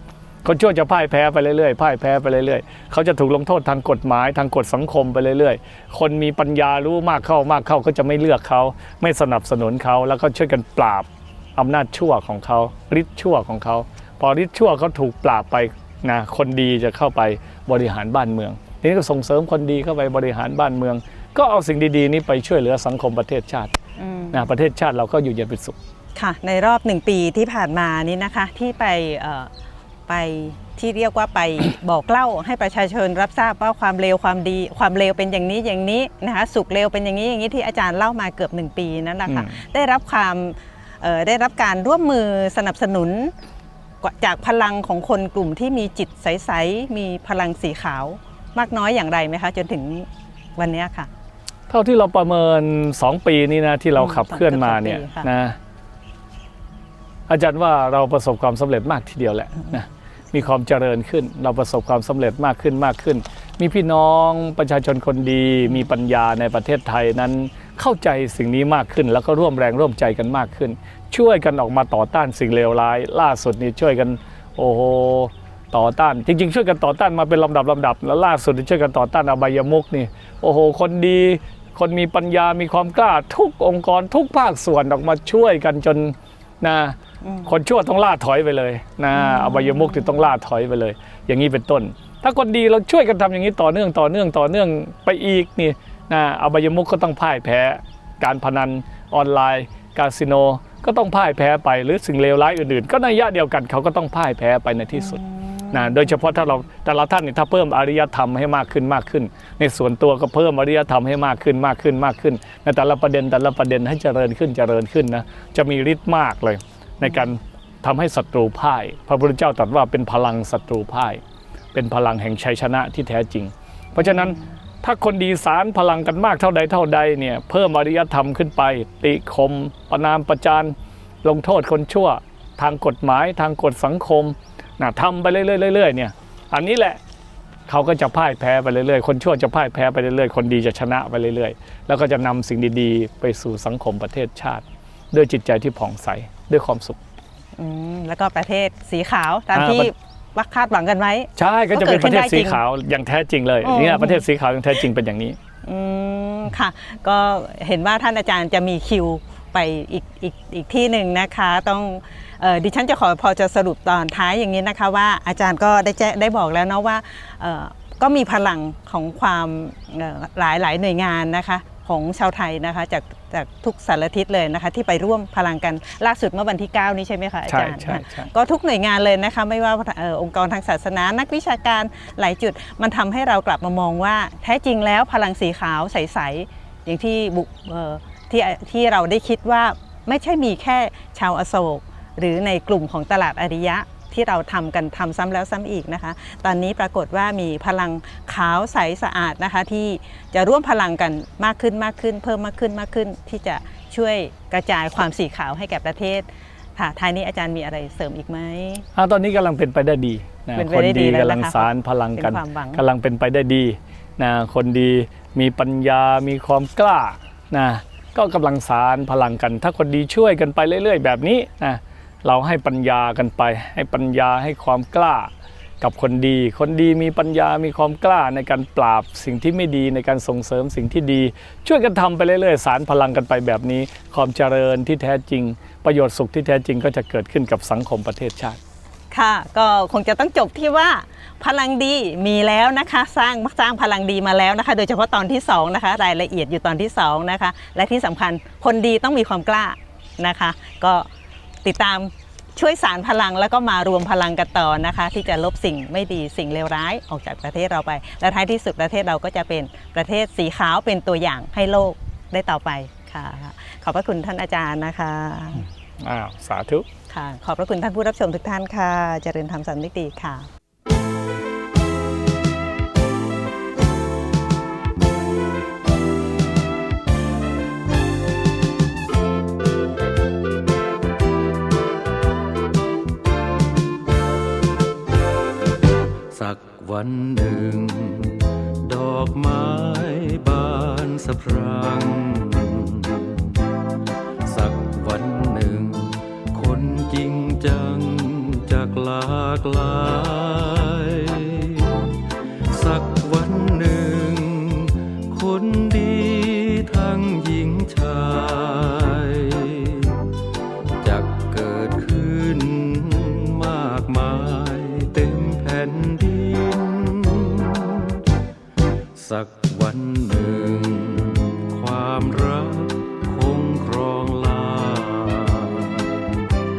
คนชั่วจะพ่ายแพ้ไปเรื่อยๆพ่ายแพ้ไปเรื่อยๆเขาจะถูกลงโทษทางกฎหมายทางกฎสังคมไปเรื่อยๆ คนมีปัญญารู้มากเข้ามากเข้าก็จะไม่เลือกเขา ไม่สนับสนุนเขาแล้วก็ช่วยกันปราบอำนาจชั่วของเขาฤทธิ์ชั่วของเขาไปพอริชั่วเขาถูกปราบไปนะคนดีจะเข้าไปบริหารบ้านเมืองทีนี้ก็ส่งเสริมคนดีเข้าไปบริหารบ้านเมือง ก็เอาสิ่งดีๆนี้ไปช่วยเหลือสังคมประเทศชาติอืมนะประเทศชาติเราก็อยู่เย็นเป็นสุขค่ะในรอบหนึ่งปีที่ผ่านมานี้นะคะที่ไปเอ่อ ไปที่เรียกว่าไปบอกเล่าให้ประชาชนรับทราบว่าความเลวความดี ความเลวเป็นอย่างนี้อย่างนี้นะคะสุขเลวเป็นอย่างนี้อย่างนี้ที่อาจารย์เล่ามาเกือบหนึ่งปีนั่นแหละค่ะอืมได้รับความเอ่อได้รับการร่วมมือสนับสนุนจากพลังของคนกลุ่มที่มีจิตใส ๆ มีพลังสีขาวมากน้อยอย่างไรไหมคะ จนถึงวันเนี้ยค่ะ เท่าที่เราประเมิน 2 ปีนี้นะที่เราอืมขับเคลื่อนมาเนี่ยสองปีค่ะนะ อาจารย์ว่าเราประสบความสำเร็จมากทีเดียวแหละนะมีความเจริญขึ้น เราประสบความสำเร็จมากขึ้นมากขึ้น มีพี่น้องประชาชนคนดี มีปัญญาในประเทศไทยนั้นเข้าใจสิ่งนี้มากขึ้น แล้วก็ร่วมแรงร่วมใจกันมากขึ้น ช่วยกันออกมาต่อต้านสิ่งเลวร้าย ล่าสุดนี้ช่วยกันโอ้โหต่อต้าน จริง ๆ ช่วยกันต่อต้านมาเป็นลำดับลำดับ แล้วล่าสุดนี่ช่วยกันต่อต้านอบายมุกนี่โอ้โห คนดี คนมีปัญญามีความกล้า ทุกองค์กรทุกภาคส่วนออกมาช่วยกันจนนะ คนชั่วต้องล่าถอยไปเลยนะอบายมุกที่ต้องล่าถอยไปเลย อย่างนี้เป็นต้น ถ้าคนดีเราช่วยกันทำอย่างนี้ต่อเนื่องต่อเนื่องต่อเนื่องไปอีกนี่นะอบายมุกก็ต้องพ่ายแพ้ การพนันออนไลน์คาสิโนก็ต้องพ่ายแพ้ไปหรือสิ่งเลวร้ายอื่นๆ ก็ในยะเดียวกันเขาก็ต้องพ่ายแพ้ไปในที่สุดนะโดยเฉพาะถ้าเราแต่ละท่านนี่ถ้าเพิ่มอริยธรรมให้มากขึ้นมากขึ้น ในส่วนตัวก็เพิ่มอริยธรรมให้มากขึ้นมากขึ้นมากขึ้น ในแต่ละประเด็นแต่ละประเด็นให้เจริญขึ้นเจริญขึ้นนะจะมีฤทธิ์มากเลย ในการทำให้ศัตรูพ่าย พระพุทธเจ้าตรัสว่าเป็นพลังศัตรูพ่าย เป็นพลังแห่งชัยชนะที่แท้จริง เพราะฉะนั้นถ้าคนดีสารพลังกันมากเท่าใดเท่าใดเนี่ยเพิ่มอริยธรรมขึ้นไป ติคม ประนามประจานลงโทษคนชั่ว ทางกฎหมายทางกฎสังคมนะทำไปเรื่อยๆเรื่อยเนี่ยอันนี้แหละเขาก็จะพ่ายแพ้ไปเรื่อยๆ คนชั่วจะพ่ายแพ้ไปเรื่อยๆ คนดีจะชนะไปเรื่อยๆ แล้วก็จะนำสิ่งดีๆ ไปสู่สังคมประเทศชาติ ด้วยจิตใจที่ผ่องใส ด้วยความสุข อืมแล้วก็ประเทศสีขาวตามอ่า ที่ประวักคาดหวังกันไว้ ใช่ก็จะเป็นประเทศสีขาวอย่างแท้จริงเลยอ๋อ เนี่ยประเทศสีขาวอย่างแท้จริงเป็นอย่างนี้ อืมค่ะ ก็เห็นว่าท่านอาจารย์จะมีคิวไปอีกอีกอีกที่หนึ่งนะคะ ต้องเออดิฉันจะขอพอจะสรุปตอนท้ายอย่างนี้นะคะ ว่าอาจารย์ก็ได้แจ้งได้บอกแล้วเนาะว่าเอ่อก็มีพลังของความเอ่อหลายหลายหน่วยงานนะคะ ของชาวไทยนะคะจากจากทุกสารทิศเลยนะคะ ที่ไปร่วมพลังกันล่าสุดเมื่อวันที่ 9 นี้ใช่ไหมคะอาใช่จารย์ใช่ใช่ก็ทุกหน่วยงานเลยนะคะไม่ว่าเอ่อองค์กรทางศาสนานักวิชาการหลายจุด มันทำให้เรากลับมามองว่า แท้จริงแล้วพลังสีขาวใสๆอย่างที่บุเอ่อที่ที่เราได้คิดว่าไม่ใช่มีแค่ชาวอโศก หรือในกลุ่มของตลาดอริยะ ที่เราทำกันทำซ้ำแล้วซ้ำอีกนะคะ ตอนนี้ปรากฏว่ามีพลังขาวใสสะอาดนะคะ ที่จะร่วมพลังกันมากขึ้นมากขึ้น เพิ่มมากขึ้นมากขึ้น ที่จะช่วยกระจายความสีขาวให้แก่ประเทศค่ะท้ายนี้อาจารย์มีอะไรเสริมอีกไหมอ่าตอนนี้กำลังเป็นไปได้ดีนะเป็นไปคนได้ดีดีแล้วกำลังนะคะสารพลังกันเป็นความหวังกำลังเป็นไปได้ดีนะคนดีมีปัญญามีความกล้านะก็กำลังสารพลังกัน ถ้าคนดีช่วยกันไปเรื่อย ๆ แบบนี้นะ เราให้ปัญญากันไป ให้ปัญญาให้ความกล้ากับคนดี คนดีมีปัญญามีความกล้าในการปราบสิ่งที่ไม่ดีในการส่งเสริมสิ่งที่ดี ช่วยกันทำไปเรื่อยๆ สารพลังกันไปแบบนี้ ความเจริญที่แท้จริง ประโยชน์สุขที่แท้จริงก็จะเกิดขึ้นกับสังคมประเทศชาติ ค่ะ ก็คงจะต้องจบที่ว่าพลังดีมีแล้วนะคะ สร้างสร้างพลังดีมาแล้วนะคะ โดยเฉพาะตอนที่สองนะคะรายละเอียดอยู่ตอนที่สองนะคะและที่สำคัญคนดีต้องมีความกล้านะคะ ก็ ติดตามช่วยสารพลังแล้วก็มารวมพลังกันต่อนะคะ ที่จะลบสิ่งไม่ดีสิ่งเลวร้ายออกจากประเทศเราไป และท้ายที่สุดประเทศเราก็จะเป็นประเทศสีขาวเป็นตัวอย่างให้โลกได้ต่อไปค่ะ ขอบพระคุณท่านอาจารย์นะคะอ้าวสาธุค่ะ ขอบพระคุณท่านผู้รับชมทุกท่านค่ะ เจริญธรรมสันนิติค่ะ วันหนึ่ง ดอกไม้บานสะพรั่ง สักวันหนึ่ง คนจริงจังจากลากลา สักวันหนึ่ง ความรักคงครองลา